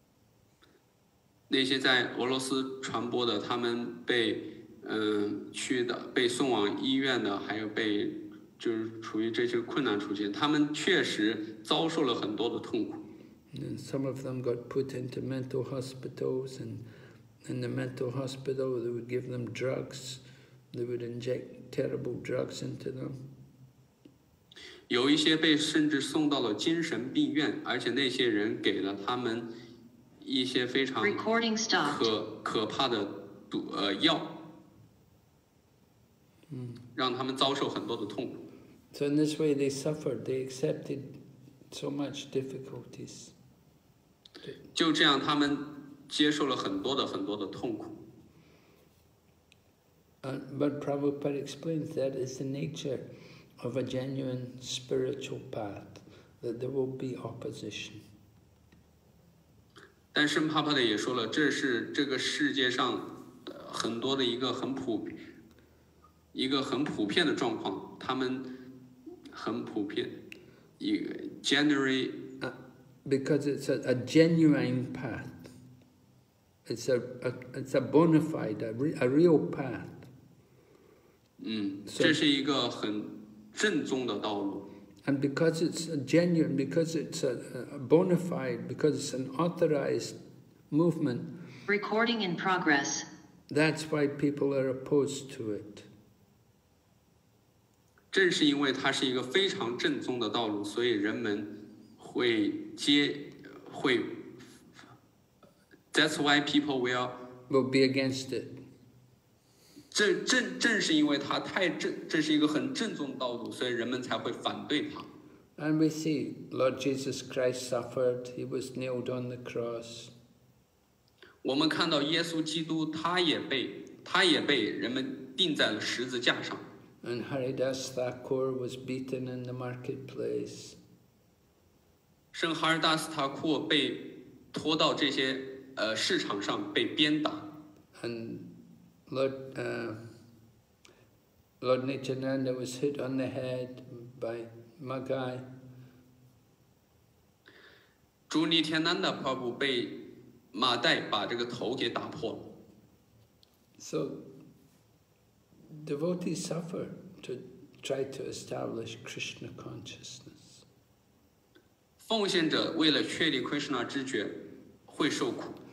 那些在俄罗斯传播的，他们被嗯、去的，被送往医院的，还有被就是处于这些困难处境，他们确实遭受了很多的痛苦。And some of them got put into mental hospitals, and in the mental hospital, they would give them drugs. They would inject terrible drugs into them. 有一些被甚至送到了精神病院，而且那些人给了他们一些非常可可怕的毒呃药，嗯让他们遭受很多的痛苦。So in this way, they suffered. They accepted so much difficulties. 就这样，他们接受了很多的很多的痛苦。Uh, but Prabhupada explains that is the nature of a genuine spiritual path, that there will be opposition. 但圣帕帕的也说了，这是这个世界上呃很多的一个很普一个很普遍的状况，他们很普遍，一个 generally Uh, because it's a, a genuine path. It's a, a it's a bona fide, a, re, a real path. 嗯，这是一个很正宗的道路。And because it's genuine, because it's a, a bona fide, because it's an authorized movement. Recording in progress. That's why people are opposed to it. 正是因为它是一个非常正宗的道路，所以人们会接会。That's why people will will be against it. 正正正是因为它太正，这是一个很正宗的道路，所以人们才会反对它。And we see Lord Jesus Christ suffered, he was nailed on the cross. 我们看到耶稣基督，他也被他也被人们钉在了十字架上。And Haridas Thakur was beaten in the marketplace. 圣哈尔达斯塔库被拖到这些呃市场上被鞭打，And Lord, uh, Lord Nityananda was hit on the head by Madhai. 朱尼天南的 devotees suffer to try to establish Krishna consciousness. 奉献者为了确立 Krishna 知觉会受苦。